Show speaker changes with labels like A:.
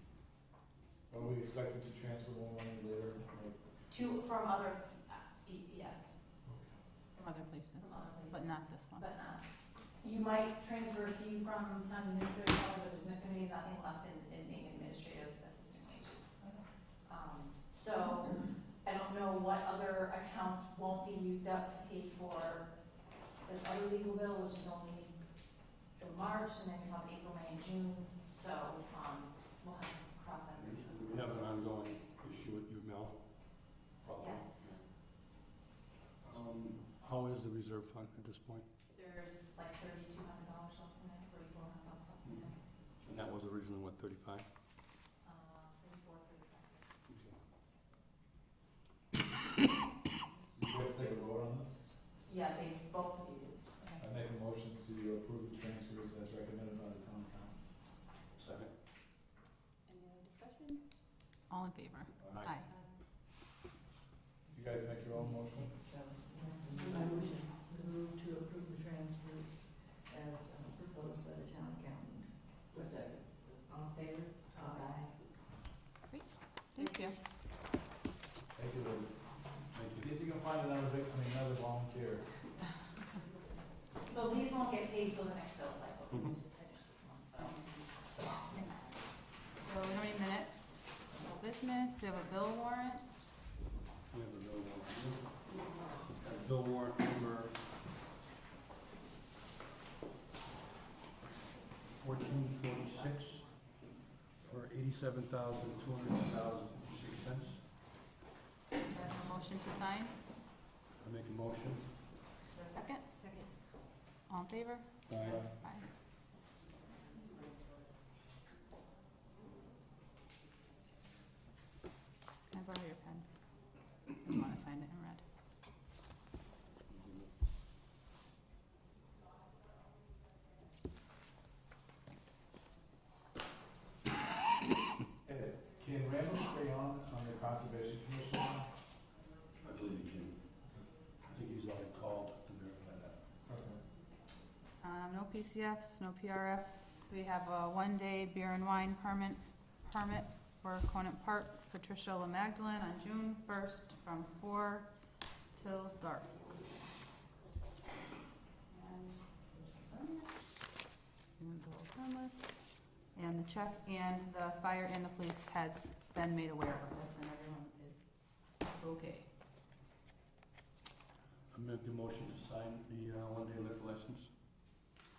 A: Are we expected to transfer more money later? Like,
B: Two, from other, uh, y- yes,
C: From other places,
B: from other places.
C: but not this one.
B: But not, you might transfer a few from town administrative, but there's not gonna be nothing left in, in being administrative assistant wages. Um, so, I don't know what other accounts won't be used up to pay for this other legal bill, which is only in March, and then you have April, May, and June, so, um, we'll have to cross that bridge. when we
D: We
B: come
D: have an
B: to it.
D: ongoing issue at UML. problem.
B: Yes.
D: Um, How is the reserve fund at this point?
B: There's like thirty-two hundred dollars left in it, thirty-four hundred dollars left in it,
D: And that was originally, what, 35?
B: uh, thirty-four, thirty-five.
A: Do we have to take a vote on this?
B: Yeah, they both of you.
A: I make a motion to approve the transfers as recommended by the town council.
D: Second?
C: Any other discussion? All in favor? Aye.
A: You guys make your own motion?
E: Move to approve the transfers as uh, proposed by the town accountant. Was second. All in favor? Aye.
C: Thank you.
A: Thank you, ladies.
D: Thank
A: See
D: you.
A: if you can find another victim, another volunteer.
B: So these won't get paid till the next bill cycle, we
D: Mhm.
B: just finished this one, so.
C: So we don't need minutes, no business, we have a bill warrant.
D: We have a bill warrant. Uh, Bill warrant number 1446 for $87,200.06.
C: Do I have a motion to sign?
D: I make a motion.
C: Second?
B: Second.
C: All in favor?
D: Aye.
C: Aye. Can I borrow your pen? I don't want to sign it in red. Thanks.
A: Ed, can Randall stay on, on the conservation commission?
D: I believe he can. I think he's already called to verify that.
A: Okay.
C: Um, no PCFs, no PRFs. We have a one-day beer and wine permit, permit for Conant Park, Patricia La Magdalene on June first from four till dark. And- And the permits, and the check, and the fire and the police has been made aware of this, and everyone is okay.
D: I make a motion to sign the uh, one-day liquor license.